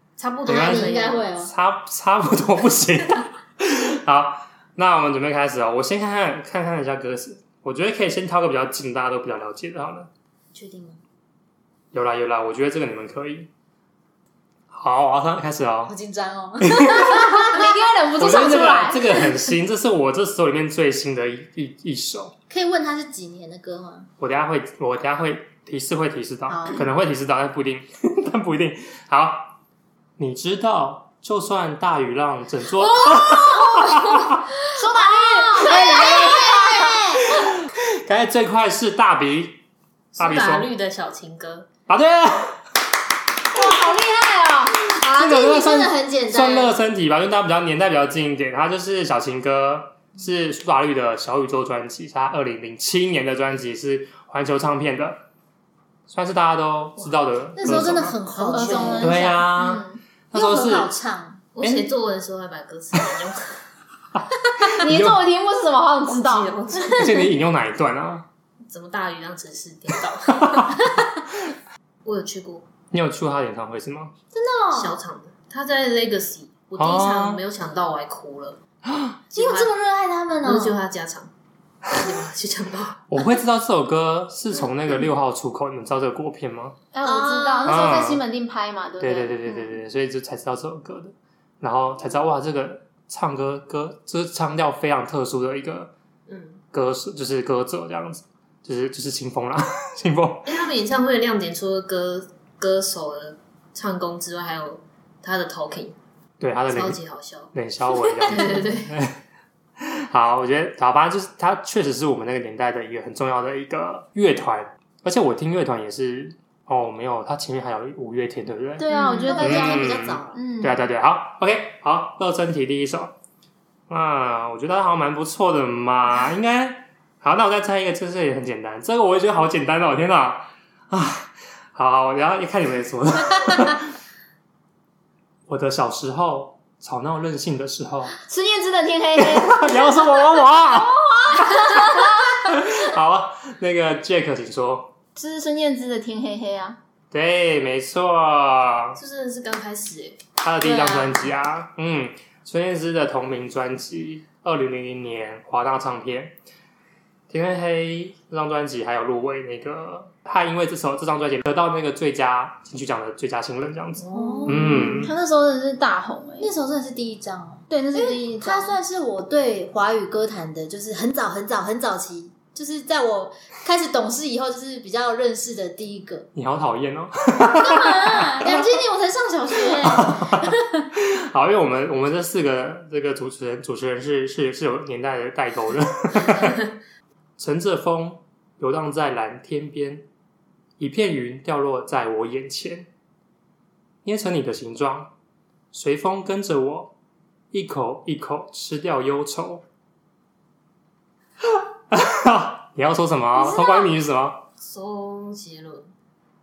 差不多没关系你应该会哦。差差不多不行。 好，那我们准备开始哦，我先看看看看一下歌词，我觉得可以先挑个比较近，大家都比较了解的好了。确定吗？有啦有啦，我觉得这个你们可以。好，我要开始哦好。紧张哦。每个人忍不我住觉得唱这出个来。这个很新，这是我这首里面最新的一一一首。可以问他是几年的歌吗？我等一下会，我等一下会提示会提示到好，可能会提示到，但不一定， 但不一定。好，你知道，就算大雨让整座，苏哦打绿， 刚才最快是大鼻，大苏鼻打说绿的小情歌，答对了，哇，好厉害哦！ 好啦， 这个这题算真的很简算热单。身体吧，因为大家比较年代比较近一点，它就是小情歌，是苏打绿的小宇宙专辑，是他二零零七年的专辑，是环球唱片的，算是大家都知道的。那时候真的很红歌手哎，对啊，嗯，那时候又很是好唱。我写作文的时候还把歌词引用， 你作文题目是什么？好想知道忘记。了忘记了而且你引用哪一段啊？怎么大雨让城市颠倒？ 我有去过你有去过他的演唱会是吗？哦小场的，他在 Legacy，我第一场没有抢到，我还哭了。你有这么热爱他们我是去哦？他家 场，你把去抢到。我会知道这首歌是从那个六号出口，你们知道这个国片吗？哎，我知道，那时候在西门町拍嘛，对不啊对对对对嗯对对对，所以就才知道这首歌的，然后才知道哇，这个唱歌歌就是腔调非常特殊的一个嗯，歌手，就是歌者这样子，就是就是清风啦， 清风。因为他们演唱会的亮点除了歌歌手的唱功之外，还有他的 talking，对他的超冷级好笑。冷笑伟这样对子。对对，好，我觉得好，反正就是他确实是我们那个年代的一个很重要的一个乐团，而且我听乐团也是哦，没有，他前面还有五月天，对不对？对啊，我觉得大五月家天比较早，嗯，对啊，对啊对啊，好，OK，好，热身题第一首，那我觉得好像蛮不错的嘛，应该好，那我再猜一个，这个也很简单，这个我也觉得好简单哦，天哪！啊，好好，然后一看你们说， 我的小时候吵闹任性的时候， 孙燕姿的《天黑黑》你要说啊我我我， 好，啊那个 Jack 请说，这 是孙燕姿的《天黑黑》啊，对，没错，这真的是刚开始哎，他的第一张专辑啊，嗯，孙燕姿的同名专辑，二零零零年华纳唱片，《天黑黑》这张专辑还有入围那个，他因为这首这张专辑得到那个最佳金曲奖的最佳新人这样子，哦嗯，她那时候真的是大红哎、那时候真的是第一张哦。对，那是第一它张。算是我对华语歌坛的，就是很早很早很早期，就是在我开始懂事以后，就是比较认识的第一个。你好讨厌哦。啊两千年我才上小学、好，因为我们我们这四个这个主持人主持人是是是有年代的代沟的。 乘着风游荡在蓝天边，一片云掉落在我眼前，捏成你的形状，随风跟着我，一口一口吃掉忧愁。 你要说什么？通关谜语是什么？周杰伦，